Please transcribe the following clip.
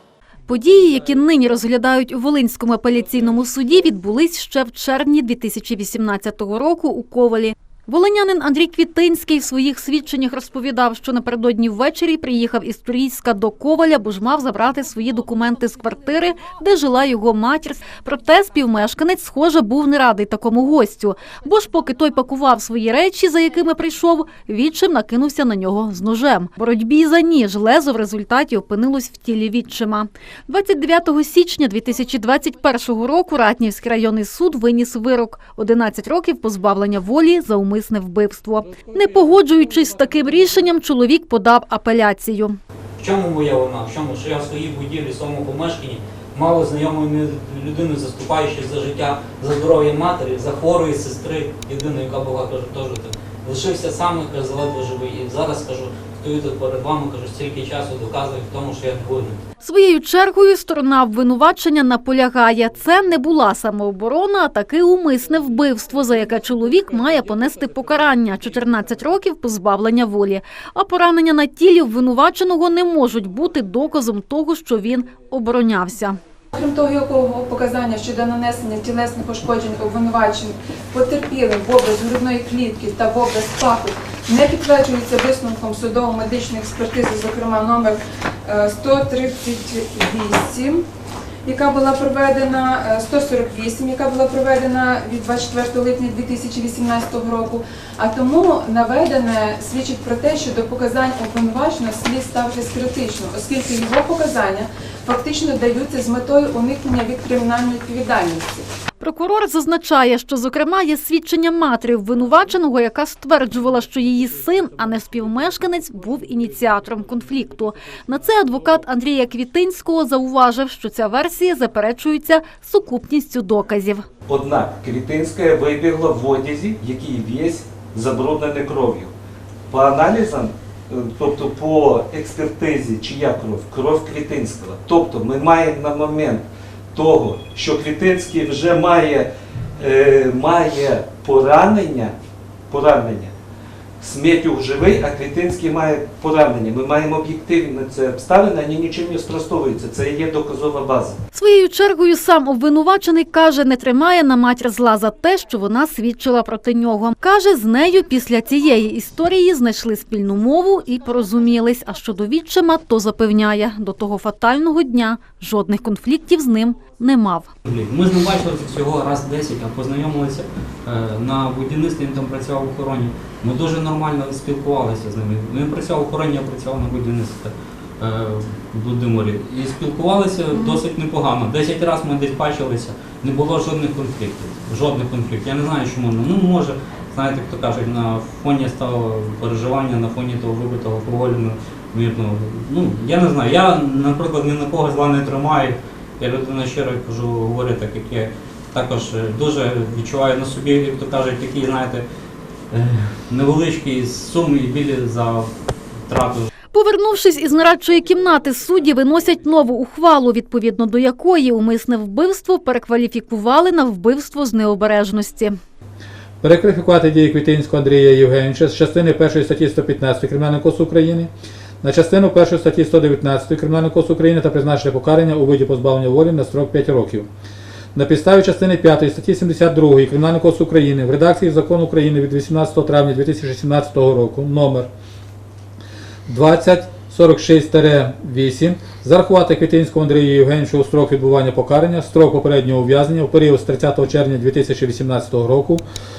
Події, які нині розглядають у Волинському апеляційному суді, відбулись ще в червні 2018 року у Ковалі. Волинянин Андрій Квітинський в своїх свідченнях розповідав, що напередодні ввечері приїхав із Турійська до Коваля, бо ж мав забрати свої документи з квартири, де жила його матір. Проте співмешканець, схоже, був не радий такому гостю. Бо ж поки той пакував свої речі, за якими прийшов, відчим накинувся на нього з ножем. Боротьбі за ніж лезо в результаті опинилось в тілі відчима. 29 січня 2021 року Ратнівський районний суд виніс вирок 11 років позбавлення волі за умисне вбивство. Не погоджуючись з таким рішенням, чоловік подав апеляцію. В чому моя вина? В чому? Що я в своїй будівлі, в своєму помешканні, мало знайомої людини, заступаючи за життя, за здоров'я матері, за хворої сестри, єдиної, яка була теж. Лишився сам, кажу, заледве. І зараз кажу, стою тут перед вами, кажу, стільки часу доказую в тому, що я не винен. Своєю чергою сторона обвинувачення наполягає, це не була самооборона, а таки умисне вбивство, за яке чоловік має понести покарання 14 років позбавлення волі. А поранення на тілі обвинуваченого не можуть бути доказом того, що він оборонявся. Крім того, якого показання щодо нанесення тілесних пошкоджень обвинувачень потерпілим в образ грудної клітки та в образ паху не підтверджується висновком судово-медичної експертизи, зокрема номер е, 138, яка була проведена е, 148, яка була проведена від 24 липня 2018 року. А тому наведене свідчить про те, що до показань обвинуваченого слід ставитись критично, оскільки його показання фактично даються з метою уникнення від кримінальної відповідальності. Прокурор зазначає, що зокрема є свідчення матері обвинуваченого, яка стверджувала, що її син, а не співмешканець, був ініціатором конфлікту. На це адвокат Андрія Квітинського зауважив, що ця версія заперечується сукупністю доказів. Однак Квітинська вибігла в одязі, який весь забруднений кров'ю. По аналізам, е, тобто по експертизі, чия кров? Кров Квітинського. Тобто ми маємо на момент того, що Квітицький вже має, е, має поранення, поранення. Сметюх живий, а Квітинський має поранення. Ми маємо об'єктивно це обставини, вони нічим не спростовуються. Це є доказова база. Своєю чергою сам обвинувачений каже, не тримає на матір зла за те, що вона свідчила проти нього. Каже, з нею після цієї історії знайшли спільну мову і порозумілись. А щодо відчима, то запевняє, до того фатального дня жодних конфліктів з ним не мав. Ми з ним бачилися всього раз 10, а познайомилися е, на будівництві, він там працював в охороні. Ми дуже нормально спілкувалися з ним. Він працював в охороні, я працював на будівництві е, в Володимирі. І спілкувалися досить непогано. Десять разів ми десь бачилися, не було жодних конфліктів. Жодних конфліктів. Я не знаю, чому. Ну, може, знаєте, як то кажуть, на фоні стало переживання, на фоні того вибитого алкоголю, ну, мирного. Ну, я не знаю. Я, наприклад, ні на кого зла не тримаю. Я людина щиро кажу, говорю так, як я також е, дуже відчуваю на собі, як то кажуть, такі, знаєте, е, невеличкі суми і білі за втрату Повернувшись із нарадчої кімнати, судді виносять нову ухвалу, відповідно до якої умисне вбивство перекваліфікували на вбивство з необережності. Перекваліфікувати дії Квітинського Андрія Євгеновича з частини 1 статті 115 Кримінального кодексу України на частину 1 статті 119 Кримінального кодексу України та призначити покарання у виді позбавлення волі на строк 5 років. На підставі частини 5 статті 72 Кримінального кодексу України в редакції Закону України від 18 травня 2017 року номер 2046-8 зарахувати Квітинському Андрію Євгеновичу у строк відбування покарання, строк попереднього ув'язнення у період з 30 червня 2018 року